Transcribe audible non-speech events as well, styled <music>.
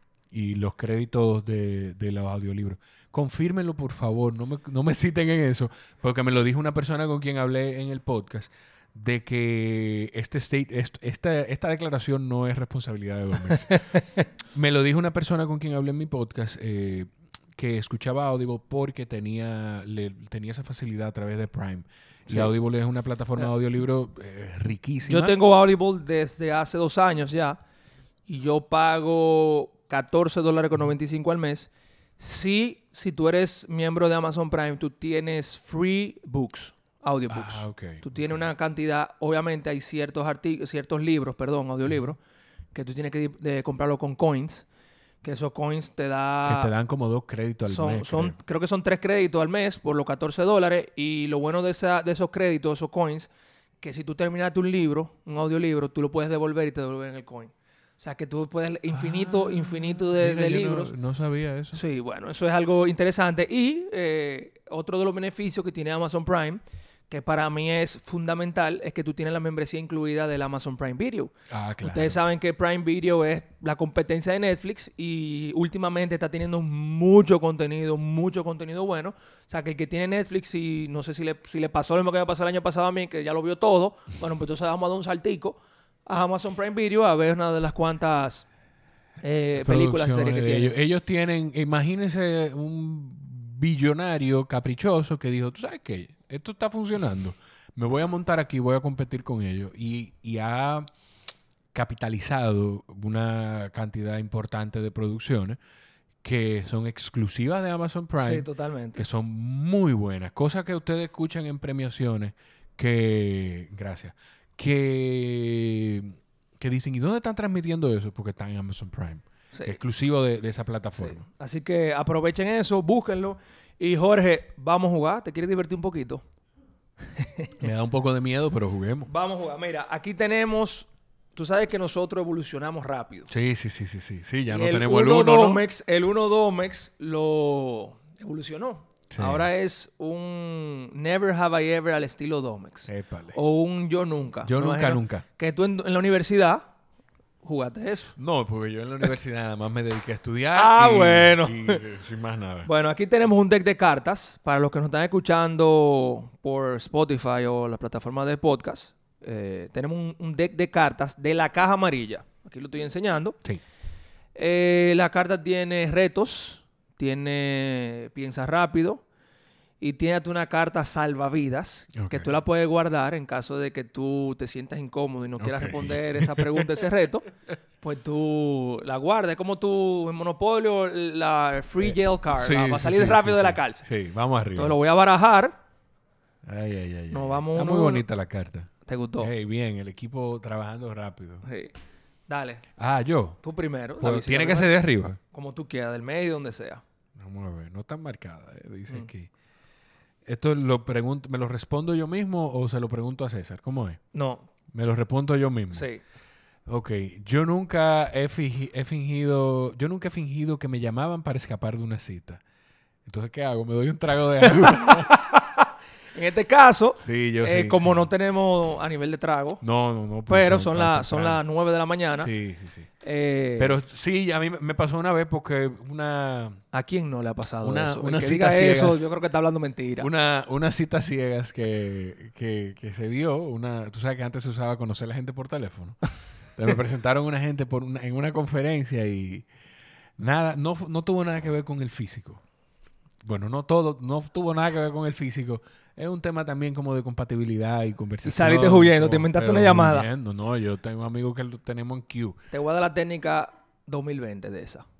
y los créditos de, de los audiolibros. Confírmenlo, por favor, no me, no me citen en eso, porque me lo dijo una persona con quien hablé en el podcast, de que este state, est- esta, esta declaración no es responsabilidad de Domex. <laughs> me lo dijo una persona con quien hablé en mi podcast, eh, que escuchaba Audible porque tenía, le- tenía esa facilidad a través de Prime. Sí. Y Audible es una plataforma de audiolibro eh, riquísima. Yo tengo Audible desde hace dos años ya y yo pago 14 dólares con 95 al mes. Si, si tú eres miembro de Amazon Prime, tú tienes free books, audiobooks. Ah. Tú tienes una cantidad, obviamente hay ciertos artículos, ciertos libros, perdón, audiolibros, que tú tienes que de comprarlo con coins, que esos coins te da... Que te dan como dos créditos al son, mes. son- creo. creo que son tres créditos al mes por los 14 dólares. Y lo bueno de, esa, de esos créditos, esos coins, que si tú terminaste un libro, un audiolibro, tú lo puedes devolver y te devuelven el coin. O sea que tú puedes infinito, Ah, infinito de, mira, de yo libros. No, no sabía eso. Sí, bueno, eso es algo interesante. Y eh, otro de los beneficios que tiene Amazon Prime, que para mí es fundamental, es que tú tienes la membresía incluida del Amazon Prime Video. Ah, claro. Ustedes saben que Prime Video es la competencia de Netflix y últimamente está teniendo mucho contenido, mucho contenido bueno. O sea, que el que tiene Netflix y no sé si le, si le pasó lo mismo que me pasó el año pasado a mí, que ya lo vio todo, bueno, pues entonces vamos a dar un saltico a Amazon Prime Video a ver una de las cuantas eh, películas y series que Producciones de tiene. ellos. Ellos tienen, imagínense un billonario caprichoso que dijo, tú sabes qué, esto está funcionando, me voy a montar aquí, voy a competir con ellos. Y, y ha capitalizado una cantidad importante de producciones que son exclusivas de Amazon Prime, Sí, totalmente. que son muy buenas. Cosas que ustedes escuchan en premiaciones que, gracias, que, que dicen, ¿y dónde están transmitiendo eso? Porque están en Amazon Prime. Sí. Exclusivo de, de esa Sí. plataforma. Así que aprovechen eso, búsquenlo. Y Jorge, vamos a jugar. ¿Te quieres divertir un poquito? Me da un poco de miedo, pero juguemos. Vamos a jugar. Mira, aquí tenemos. Tú sabes que nosotros evolucionamos rápido. Sí, sí, sí, sí, sí. Sí, ya Y no tenemos el 1, ¿no? Domex, El 1 Domex lo evolucionó. Sí. Ahora es un Never Have I Ever al estilo Domex. Épale. O un Yo Nunca. Yo nunca, nunca. Que tú en, en la universidad jugaste eso. No, porque yo en la universidad nada más me dediqué a estudiar. Ah, y- bueno. y, eh, sin más nada. <laughs> Bueno, aquí tenemos un deck de cartas. Para los que nos están escuchando por Spotify o la plataforma de podcast, eh, tenemos un, un deck de cartas de la caja amarilla. Aquí lo estoy enseñando. Sí. Eh, la carta tiene retos, tiene piensa rápido y tiene una carta salvavidas que Ok. tú la puedes guardar en caso de que tú te sientas incómodo y no quieras responder esa pregunta, ese reto. <laughs> Pues tú la guardas. Es como tú en Monopolio, la Free Jail Card, Sí, para sí, salir sí, rápido de la cárcel. Sí, vamos arriba. Entonces lo voy a barajar. Ay, ay, ay. Nos vamos Está uno muy a bonita la carta. ¿Te gustó? Hey, bien, el equipo trabajando rápido. Sí. Dale, Ah, yo. tú primero. Pues, tiene que ser de arriba. Como tú quieras, del medio, donde sea. Vamos a ver, no tan marcada, eh, dice Mm. aquí. ¿Esto lo pregunto, me lo respondo yo mismo o se lo pregunto a César? ¿Cómo es? No, Me lo respondo yo mismo. sí. Ok, yo nunca he, he fingido, yo nunca he fingido que me llamaban para escapar de una cita. Entonces, ¿qué hago? ¿Me doy un trago de agua? <laughs> En este caso, sí, yo eh, sí. como sí. no tenemos a nivel de trago, No, no, no. pero son, las son las 9 de la mañana. Sí, sí, sí. eh, Pero sí, a mí me- pasó una vez porque una, ¿A quién no le ha pasado Una- eso? El una que cita diga eso, ciegas. yo creo que está hablando mentira. una, una cita ciegas que, que, que se dio. Una, tú sabes que antes se usaba conocer a la gente por teléfono. Me presentaron una gente por una- en una conferencia y nada, no, no tuvo nada que ver con el físico. Bueno, no todo, no tuvo nada que ver con el físico. Es un tema también como de compatibilidad y conversación. saliste huyendo, te inventaste una llamada. huyendo, No, yo tengo amigos que lo tenemos en Q. Te voy a dar la técnica 2020 de esa.